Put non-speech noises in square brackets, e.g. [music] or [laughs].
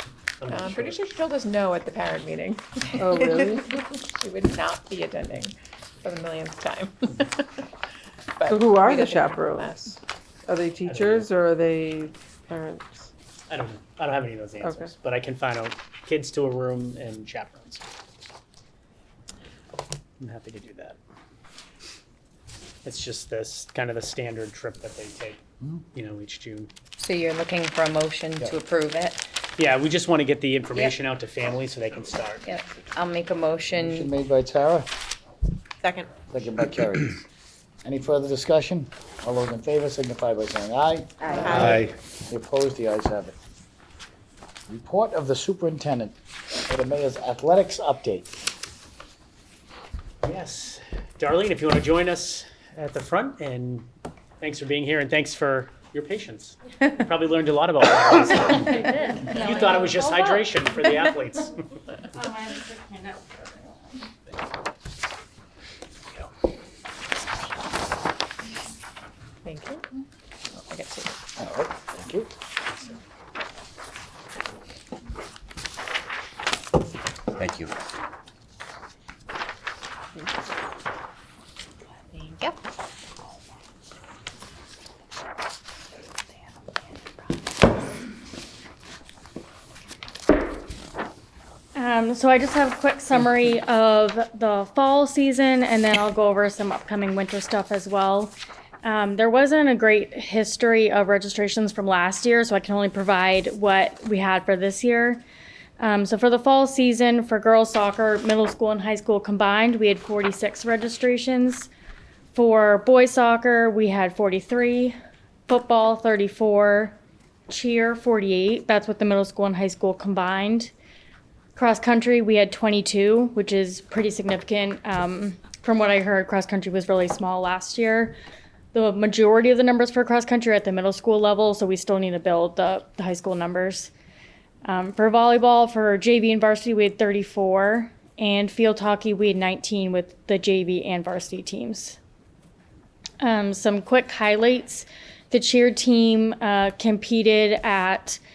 I'm Uh, not I'm pretty sure. sure she told us no at the parent meeting. Oh, really? [laughs] She would not be attending for the millionth time. But So who are we the got different from chaperones? last. Are they teachers or are they parents? I don't know. I don't have any of those answers, Okay. but I can find out kids to a room and chaperones. I'm happy to do that. It's just this, kind of the standard trip that they take, you know, each June. So you're looking for a motion to approve it? Yeah, we just want to get the information out to families so they can start. Yep. I'll make a Motion motion. made by Tara, Second. second by Carrie. Any further discussion? All those in favor signify by saying aye. Aye. Any opposed, the ayes have it. Report of the superintendent for the mayor's athletics update. Yes. Darlene, if you want to join us at the front, and thanks for being here, and thanks for your patience. Probably learned a lot about [laughs] that. You thought it was just hydration for the athletes. Thank you. Oh, I get to. All right, thank you. Thank you. Yep. Um, so I just have a quick summary of the fall season and then I'll go over some upcoming winter stuff as well. Um, there wasn't a great history of registrations from last year, so I can only provide what we had for this year. Um, so for the fall season, for girls soccer, middle school and high school combined, we had 46 registrations. For boys soccer, we had 43, football 34, cheer 48. That's with the middle school and high school combined cross country we had 22 which is pretty significant um, from what i heard cross country was really small last year the majority of the numbers for cross country are at the middle school level so we still need to build the, the high school numbers um, for volleyball for jv and varsity we had 34 and field hockey we had 19 with the jv and varsity teams um, some quick highlights the cheer team uh, competed at